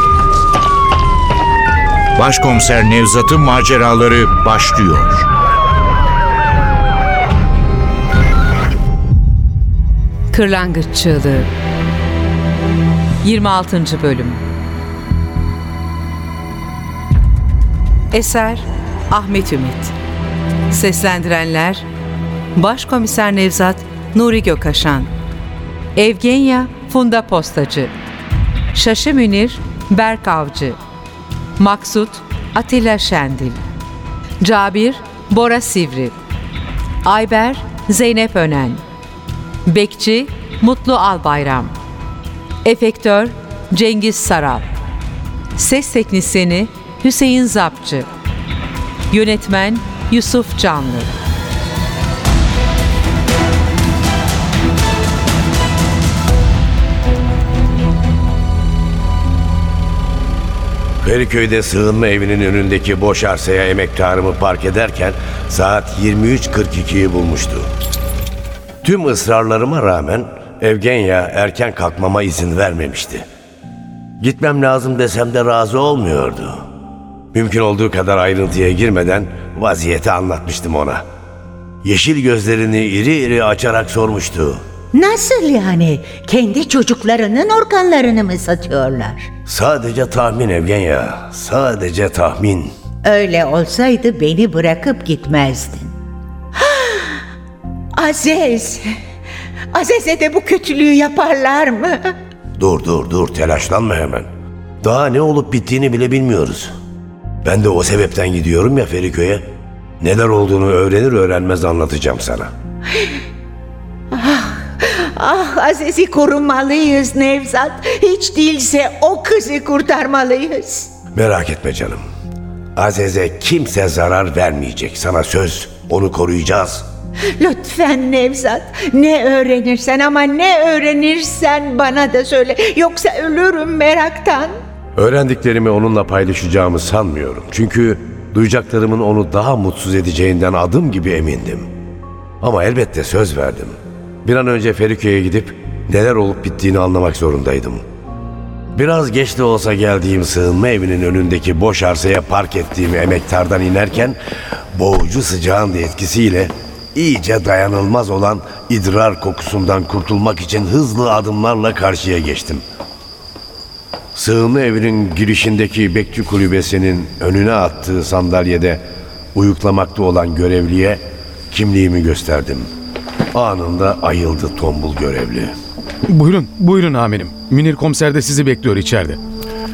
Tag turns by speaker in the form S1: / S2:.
S1: Başkomiser Nevzat'ın maceraları başlıyor.
S2: Kırlangıç Çığlığı 26. Bölüm Eser Ahmet Ümit Seslendirenler Başkomiser Nevzat Nuri Gökaşan Evgenya Funda Postacı Şaşı Münir Berk Avcı Maksut Atilla Şendil Cabir Bora Sivri Ayber Zeynep Önen Bekçi Mutlu Albayram Efektör Cengiz Saral Ses Teknisini Hüseyin Zapçı Yönetmen Yusuf Canlı
S3: Feriköy'de sığınma evinin önündeki boş arsaya emektarımı park ederken saat 23.42'yi bulmuştu. Tüm ısrarlarıma rağmen Evgenya erken kalkmama izin vermemişti. Gitmem lazım desem de razı olmuyordu. Mümkün olduğu kadar ayrıntıya girmeden vaziyeti anlatmıştım ona. Yeşil gözlerini iri iri açarak sormuştu.
S4: Nasıl yani? Kendi çocuklarının organlarını mı satıyorlar?
S3: Sadece tahmin Evgenya, sadece tahmin.
S4: Öyle olsaydı beni bırakıp gitmezdin. Aziz! Aziz'e de bu kötülüğü yaparlar mı?
S3: Dur dur dur telaşlanma hemen. Daha ne olup bittiğini bile bilmiyoruz. Ben de o sebepten gidiyorum ya Feriköy'e. Neler olduğunu öğrenir öğrenmez anlatacağım sana.
S4: Ah Aziz'i korumalıyız Nevzat. Hiç değilse o kızı kurtarmalıyız.
S3: Merak etme canım. Aziz'e kimse zarar vermeyecek. Sana söz. Onu koruyacağız.
S4: Lütfen Nevzat. Ne öğrenirsen ama ne öğrenirsen bana da söyle. Yoksa ölürüm meraktan.
S3: Öğrendiklerimi onunla paylaşacağımı sanmıyorum. Çünkü duyacaklarımın onu daha mutsuz edeceğinden adım gibi emindim. Ama elbette söz verdim. Bir an önce Feriköy'e gidip neler olup bittiğini anlamak zorundaydım. Biraz geç de olsa geldiğim sığınma evinin önündeki boş arsaya park ettiğim emektardan inerken boğucu sıcağın etkisiyle iyice dayanılmaz olan idrar kokusundan kurtulmak için hızlı adımlarla karşıya geçtim. Sığınma evinin girişindeki bekçi kulübesinin önüne attığı sandalyede uyuklamakta olan görevliye kimliğimi gösterdim. Anında ayıldı tombul görevli.
S5: Buyurun, buyurun amirim. Münir komiser de sizi bekliyor içeride.